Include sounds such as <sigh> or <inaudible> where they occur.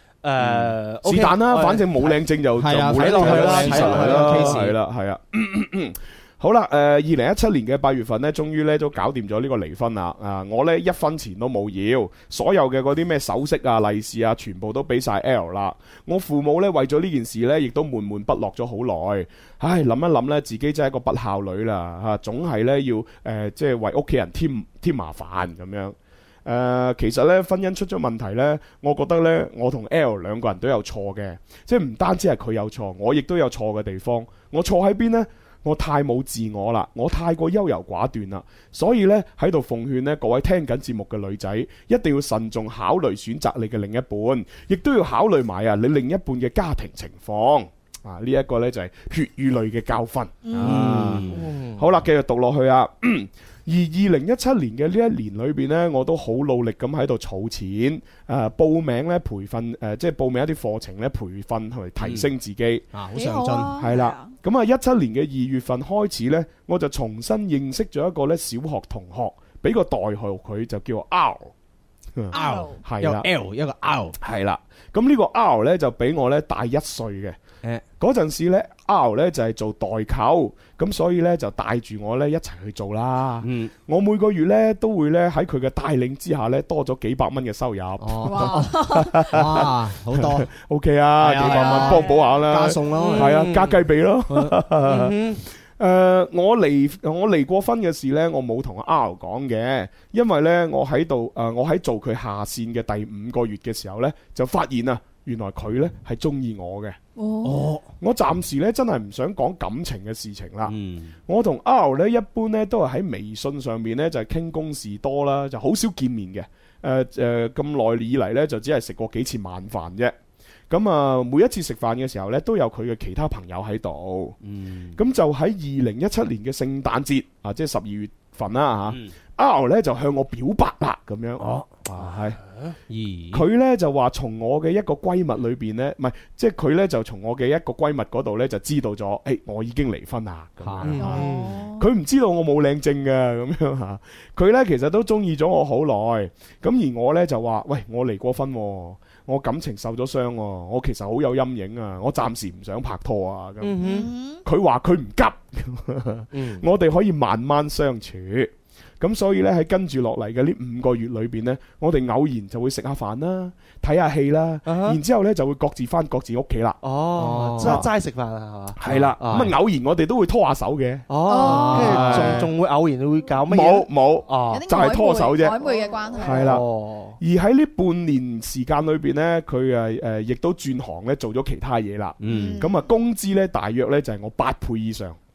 誒是但啦，反正冇領證就就係啊冇領睇落去啦證睇落去啦啦， case 係啦， <coughs> 係啊。好啦，誒，呃二零一七年嘅八月份呢，終於呢都搞掂咗呢個離婚啦。啊，我呢一分錢都冇要，所有嘅嗰啲咩首飾啊、利是啊，全部都俾晒 L 啦。我父母呢，為咗呢件事呢，亦都悶悶不樂咗好耐。唉，諗一諗呢，自己真係一個不孝女啦，嚇、總係呢要誒、呃即係為屋企人添添麻煩咁樣。誒、其實咧婚姻出咗問題咧，我覺得咧，我同 L 兩個人都有錯嘅，即係唔單止係佢有錯，我亦都有錯嘅地方。我錯喺邊呢？我太冇自我啦，我太過優柔寡斷啦，所以呢，喺度奉勸呢各位聽緊節目嘅女仔，一定要慎重考慮選擇你嘅另一半，亦都要考慮埋啊你另一半嘅家庭情況啊，呢、一個呢，就係血與淚嘅教訓。啊好啦，繼續讀落去啊。而二零一七年嘅呢一年裏邊呢，我都好努力咁喺度儲錢，誒、啊報名呢培訓，誒、即係報名一啲課程呢培訓去提升自己，啊好上進幾好啊嗯係啦。咁啊，一七年嘅二月份開始呢，我就重新認識咗一個呢小學同學，俾個代號佢就叫 R。 R，係有啦 L 一個 R， <laughs> 係啦。咁呢個 R 呢，就比我呢大一歲嘅。誒嗰陣時呢 R 呢就係做代購，咁所以呢就帶住我呢一齊去做啦。嗯我每個月呢都會呢喺佢嘅帶領之下呢多咗幾百蚊嘅收入。哦哇，好多 OK 啊，係啊幾百係啊蚊幫補下啦，加餸咯係啊，嗯加雞髀咯。 <laughs> 嗯 <laughs> 誒、我離我離過婚嘅事呢，我冇同阿 R 講嘅，因為呢，我喺度誒，我喺做佢下線嘅第五個月嘅時候呢，就發現啊，原來佢呢係中意我嘅。哦，我暫時呢真係唔想講感情嘅事情啦。我同 R 呢一般呢都係喺微信上面呢就係傾公事多啦，就好少見面嘅。誒誒咁耐以嚟呢，就只係食過幾次晚飯啫。咁啊，每一次食飯嘅時候呢，都有佢嘅其他朋友喺度。咁就喺二零一七年嘅聖誕節啊，即係十二月份啦嚇。R 咧就向我表白啦，咁樣哦，啊係。佢呢就話從我嘅一個閨蜜裏邊呢，唔係即係佢呢就從我嘅一個閨蜜嗰度呢，就知道咗，誒、我已經離婚啦。咁樣嗯佢唔知道我冇領證嘅咁樣嚇，佢呢其實都中意咗我好耐，咁而我呢就話：喂，我離過婚喎，我感情受咗傷喎，我其實好有陰影啊，我暫時唔想拍拖啊咁。嗯佢話佢唔急，我哋可以慢慢相處。咁所以呢，喺跟住落嚟嘅呢五個月裏邊呢，我哋偶然就會食下飯啦，睇下戲啦，啊然之後呢就會各自翻各自屋企啦。哦，齋齋食飯啊，係嘛？係啦，咁啊啊偶然我哋都會拖下手嘅。哦，跟住仲仲會偶然會搞乜嘢？冇冇，就係拖手啫。曖昧嘅關係。係啦，而喺呢半年時間裏邊呢，佢誒誒亦都轉行咧，做咗其他嘢啦。嗯咁啊工資呢，大約呢就係我八倍以上。